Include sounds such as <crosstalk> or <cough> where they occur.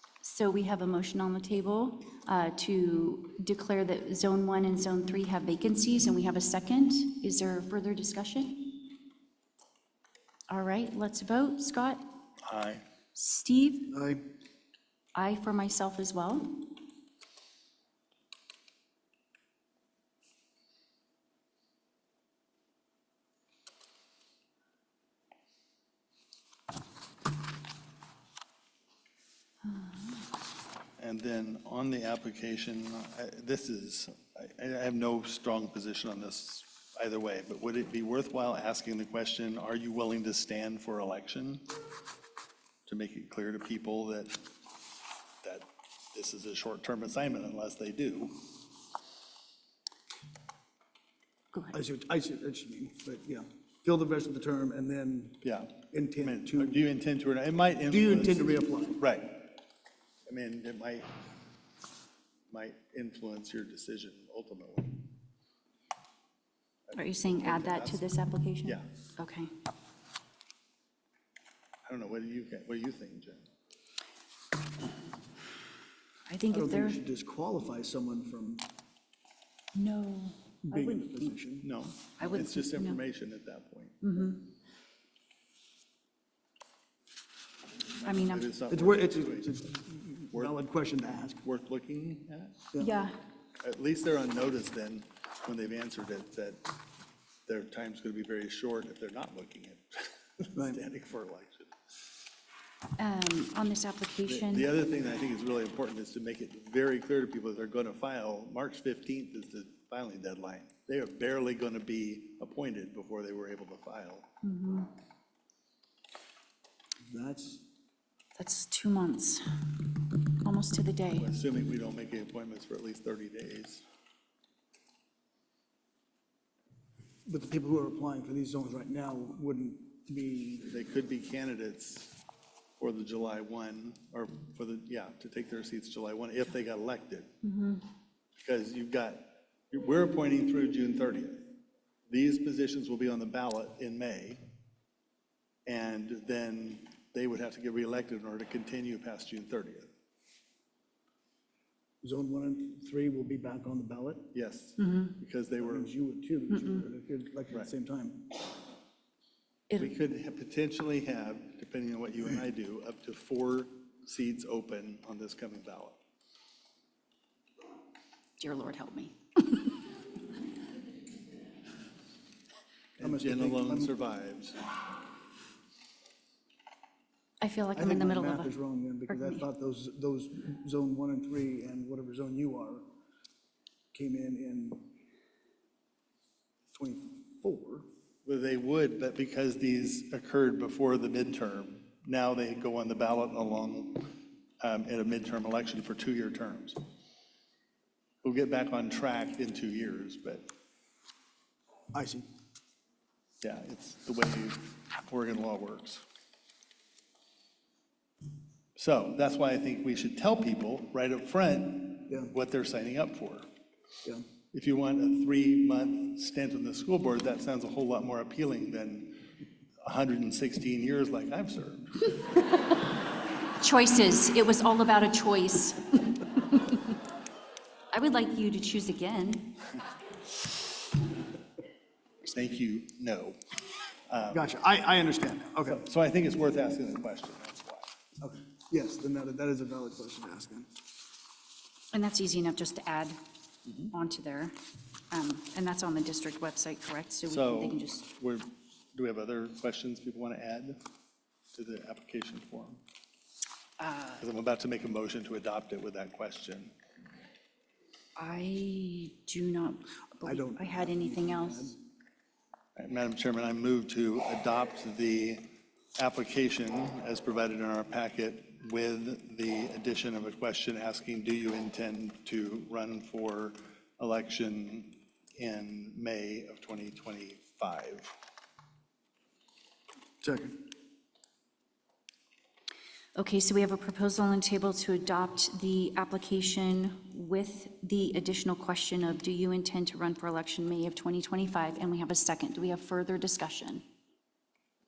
So we have a motion on the table uh, to declare that Zone 1 and Zone 3 have vacancies, and we have a second. Is there further discussion? All right, let's vote. Scott? Aye. Steve? Aye. I for myself as well. And then on the application, I- this is, I- I have no strong position on this either way, but would it be worthwhile asking the question, are you willing to stand for election? To make it clear to people that, that this is a short-term assignment unless they do. Go ahead. I see, what- I see, what you mean, but yeah, fill the rest of the term and then Yeah. I mean, intend to, Do you intend to, or not? it might influence. do you intend to reapply? Right. I mean, it might, might influence your decision ultimately. Are you saying add that to this application? Yeah. Okay. I don't know, what do you, what do you think, Jen? I think I don't if think they're, we should disqualify someone from no, I being in the wouldn't. position. No. I wouldn't It's just think- no. information at that point. I mean, If I'm, It's not It's, worth, wor- it's a it's a valid question to ask. worth looking at. yeah, At least they're on notice then, when they've answered it, that their time's going to be very short if they're not looking at <laughs> Right. standing for election. um, on this The- The application, other thing that I think is really important is to make it very clear to people that they're going to file, March 15th is the filing deadline. They are barely going to be appointed before they were able to file. That's, that's two months, almost to the day. assuming we don't make any appointments for at least 30 days. but the people who are applying for these zones right now wouldn't be, They could be candidates for the July 1, or for the, yeah, to take their seats July 1, if they got elected. Because you've got, we're appointing through June 30th. These positions will be on the ballot in May, and then they would have to get reelected in order to continue past June 30th. zone one and three will be back on the ballot. Yes, because they were, Because you would too, because you were elected at the same time. we could ha- potentially have, depending on what you and I do, up to four seats open on this coming ballot. Dear Lord, help me. And Jen alone survives. I feel like I I'm in think the my middle math of is a, wrong then, because I me. thought those, those zone one and three and whatever zone you are came in in 24. Well, they would, but because these occurred before the midterm, now they go on the ballot along um, in a midterm election for two-year terms. We'll get back on track in two years, but I see. yeah, it's the way Oregon law works. So that's why I think we should tell people right up Yeah. front what they're signing up for. Yeah. If you want a three-month stint on the school board, that sounds a whole lot more appealing than 116 years like I've served. choices, it was all about a choice. <laughs> I would like you to choose again. Thank you, no. Gotcha. I, I understand. now. Okay. So I think it's worth asking the question, that's why. Okay. Yes, then that, that is a valid question to ask then. And that's easy enough just to add Mm-hmm. onto there. Um, And that's on the district website, correct? So we can- they So can just, we're, do we have other questions people want to add to the application form? Uh, Because I'm about to make a motion to adopt it with that question. I do not believe don't I had anything else. All right, Madam Chairman, I move to adopt the application as provided in our packet with the addition of a question asking, do you intend to run for election in May of 2025? Second. Okay, so we have a proposal on the table to adopt the application with the additional question of, do you intend to run for election May of 2025? And we have a second. Do we have further discussion?